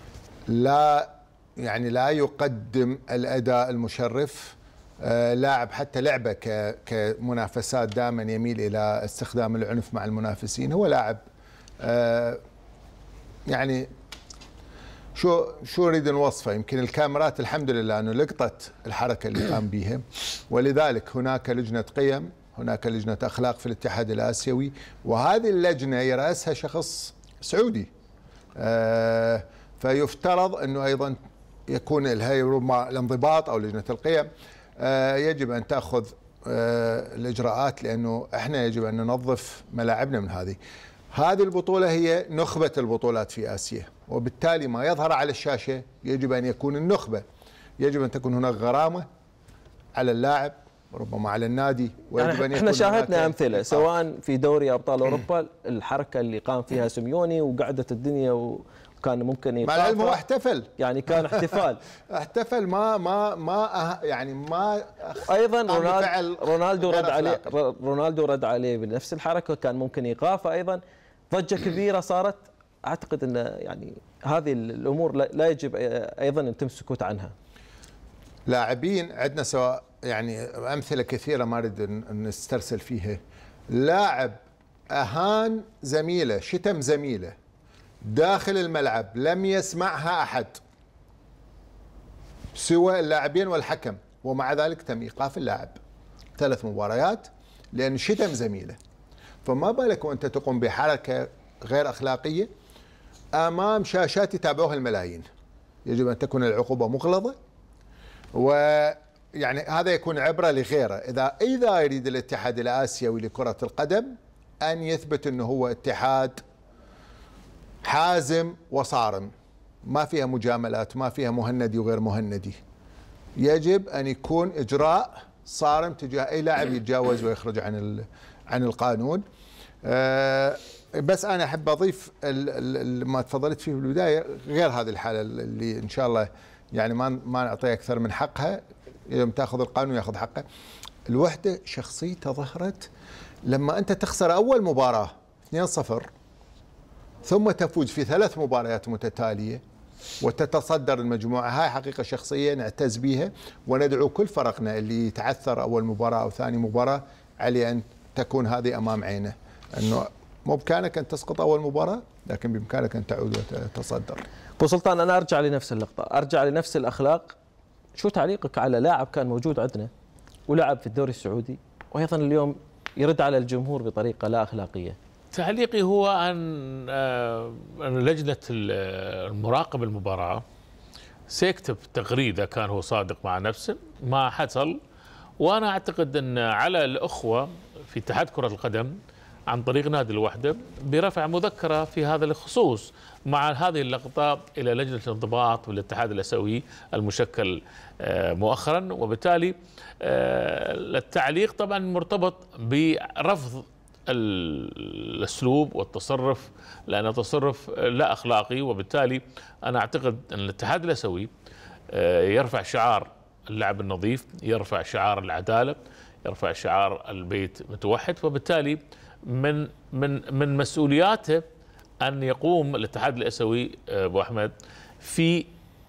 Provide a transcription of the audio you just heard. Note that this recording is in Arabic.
لا يعني لا يقدم الأداء المشرف لاعب حتى لعبه كمنافسات دائما يميل إلى استخدام العنف مع المنافسين. هو لاعب آه يعني شو شو أريد نوصفه يمكن الكاميرات الحمد لله أنه لقطت الحركة اللي قام بها ولذلك هناك لجنة قيم هناك لجنة أخلاق في الاتحاد الآسيوي وهذه اللجنة يراسها شخص سعودي. آه فيفترض أنه أيضا يكون الهيئة الانضباط أو لجنة القيم. آه يجب أن تأخذ آه الإجراءات لأنه إحنا يجب أن ننظف ملاعبنا من هذه. هذه البطولة هي نخبة البطولات في آسيا وبالتالي ما يظهر على الشاشة يجب أن يكون النخبة. يجب أن تكون هناك غرامة على اللاعب وربما على النادي ويجب يعني أن إحنا شاهدنا أمثلة سواء في دوري أبطال أوروبا الحركة اللي قام فيها سيميوني وقعدت الدنيا و كان ممكن مع العلم هو احتفل. يعني كان احتفال. احتفل ما ما ما أه يعني ما أيضا رونالدو رونالدو رد عليه رونالدو رد عليه بنفس الحركة كان ممكن إيقافه أيضا. ضجة كبيرة صارت. أعتقد إن يعني هذه الأمور لا يجب أيضا أن تمسكوا عنها. لاعبين عندنا سواء يعني أمثلة كثيرة ما أريد نسترسل فيها. لاعب أهان زميله شتم زميله. داخل الملعب لم يسمعها أحد. سوى اللاعبين والحكم ومع ذلك تم إيقاف اللاعب. ثلاث مباريات لأن شتم زميله. فما بالك وأنت تقوم بحركة غير أخلاقية أمام شاشات يتابعوها الملايين؟ يجب أن تكون العقوبة مغلظة ويعني هذا يكون عبرة لغيره. إذا إذا يريد الاتحاد الآسيوي لكرة القدم أن يثبت إنه هو اتحاد حازم وصارم. ما فيها مجاملات ما فيها مهندي وغير مهندي. يجب أن يكون إجراء صارم تجاه أي لاعب يتجاوز ويخرج عن عن القانون. أه بس أنا أحب أضيف ما تفضلت فيه في البداية غير هذه الحالة اللي إن شاء الله يعني ما ما نعطيها أكثر من حقها. يوم تأخذ القانون يأخذ حقه. الوحدة شخصيته ظهرت لما أنت تخسر أول مباراة 2-0 ثم تفوز في ثلاث مباريات متتالية وتتصدر المجموعة هاي حقيقة شخصية نعتز بها وندعو كل فرقنا اللي يتعثر أول مباراة أو ثاني مباراة عليه أن تكون هذه أمام عينه إنه مو بامكانك أن تسقط أول مباراة لكن بإمكانك أن تعود وتتصدر. أبو سلطان أنا أرجع لنفس اللقطة، أرجع لنفس الأخلاق شو تعليقك على لاعب كان موجود عندنا ولعب في الدوري السعودي وأيضا اليوم يرد على الجمهور بطريقة لا أخلاقية؟ تعليقي هو أن آه، أن لجنة المراقبه المباراة سيكتب تغريدة كان هو صادق مع نفسه ما حصل. وأنا أعتقد أن على الأخوة في اتحاد كرة القدم عن طريق نادي الوحدة برفع مذكرة في هذا الخصوص مع هذه اللقطة إلى لجنة الانضباط والاتحاد الأسيوي المشكل آه، مؤخرا. وبالتالي آه، التعليق طبعا مرتبط برفض الأسلوب والتصرف لأنه تصرف لا أخلاقي وبالتالي أنا أعتقد أن الاتحاد الأسيوي آه، يرفع شعار اللعب النظيف يرفع شعار العدالة يرفع شعار البيت متوحد وبالتالي من من من مسؤولياته أن يقوم الاتحاد الأسيوي آه، أبو أحمد في